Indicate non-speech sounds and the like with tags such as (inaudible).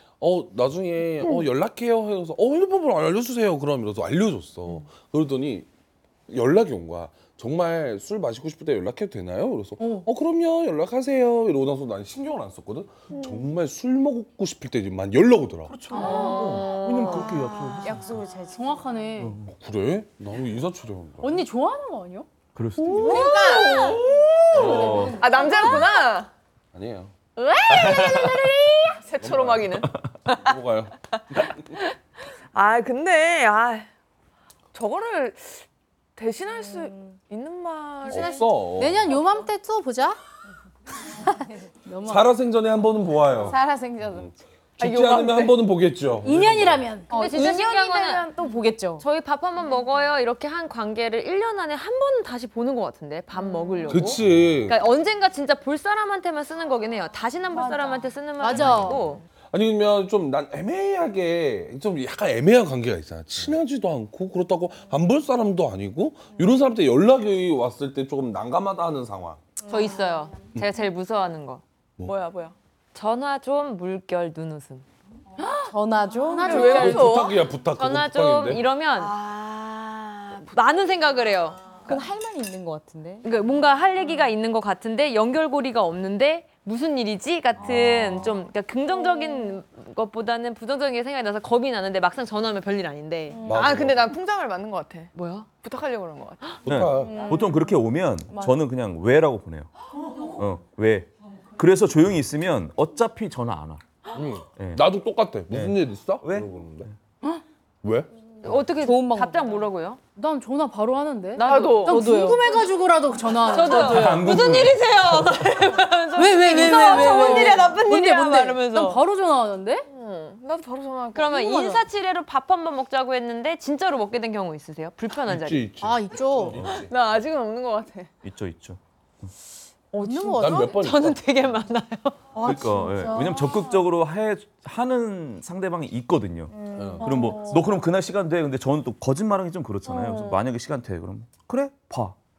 어 나중에 어 연락해요 해서 어 핸드폰 알려주세요 그럼 이러서 알려줬어. 그러더니 연락이 온 거야. 정말 술 마시고 싶을 때 연락해도 되나요? 그래서 어, 그럼요 연락하세요 이러고 나서 난 신경을 안 썼거든. 정말 술 먹고 싶을 때만 연락 오더라. 그렇죠. 우리는 그렇게 아. 약속. 약속을 잘 지켜. 정확하네. 어, 그래? 나는 인사치레한다. 언니 좋아하는 거 아니야? 그럴 수도 아 남자였구나. 아니에요. 새초로막이는. 뭐가요? 아 근데 아 저거를 대신할 수 있는 말. 없어. 내년 요맘때 또 보자. 너무 살아생전에 한 번은 보아요. 음. 살아생전. 죽지 않으면 한 번은 보겠죠. 네. 2년이라면. 근데 진짜 신기한 거는 또 보겠죠. 저희 밥 한 번 먹어요 이렇게 한 관계를 1년 안에 한 번은 다시 보는 것 같은데 밥 먹으려고. 그치. 그러니까 언젠가 진짜 볼 사람한테만 쓰는 거긴 해요. 다시는 볼 사람한테 쓰는 말은 맞아. 아니고. 음. 아니면 좀 난 애매하게 좀 약간 애매한 관계가 있잖아. 친하지도 않고 그렇다고 안 볼 사람도 아니고 이런 사람한테 연락이 왔을 때 조금 난감하다 하는 상황. 저 있어요. 제가 제일 무서워하는 거. 뭐야 뭐야. 아, 전화 좀 물결 눈웃음. 전화 좀. 하나 왜 둘. 무서워? 부탁이야 부탁. 그거 전화 좀 부탁인데. 이러면 많은 생각을 해요. 아. 그럼 할 말이 있는 것 같은데. 그러니까 뭔가 할 얘기가 있는 것 같은데 연결고리가 없는데 무슨 일이지 아. 같은 좀 그러니까 긍정적인 것보다는 부정적인 게 생각이 나서 겁이 나는데 막상 전화하면 별일 아닌데 음. 맞아. 아 근데 난 풍장을 맞는 것 같아. 뭐야? 부탁하려고 그런 것 같아. 네. 부탁. 음. 보통 그렇게 오면 저는 그냥 왜라고 보내요. 어, 왜? 그래서 조용히 있으면 어차피 전화 안 와. 응. 예. 음. 나도 똑같아. 무슨 일 있어? 왜? 물어보는데. 왜? 어떻게 좋은 방법이다. 답장 뭐라고요? 난 전화 바로 하는데. 나도. 난 저도요. 궁금해가지고라도 전화하는 거. 안 무슨 일이세요? 아, 왜왜왜왜왜 왜? 나쁜 뭔데 어. 일이야, 뭔데? 막 이러면서. 난 바로 전화하는데. 응. 나도 바로 전화할 거야. (laughs) 그러면 인사치레로 밥 한 번 먹자고 했는데 진짜로 먹게 된 경우 있으세요? 불편한 자리. 있지 있지. 아 있죠. 나 아직은 없는 것 같아. 있죠 있죠. 어, 없는 난 거죠? 몇번 어, 저는 되게 많아요. 그러니까 예. 왜냐면 적극적으로 해, 하는 상대방이 있거든요. 음. 어. 그럼 뭐 어. 너 그럼 그날 시간 돼? 근데 저는 또 거짓말하기 좀 그렇잖아요. 음. 그래서 만약에 시간 돼, 그럼 그래 봐.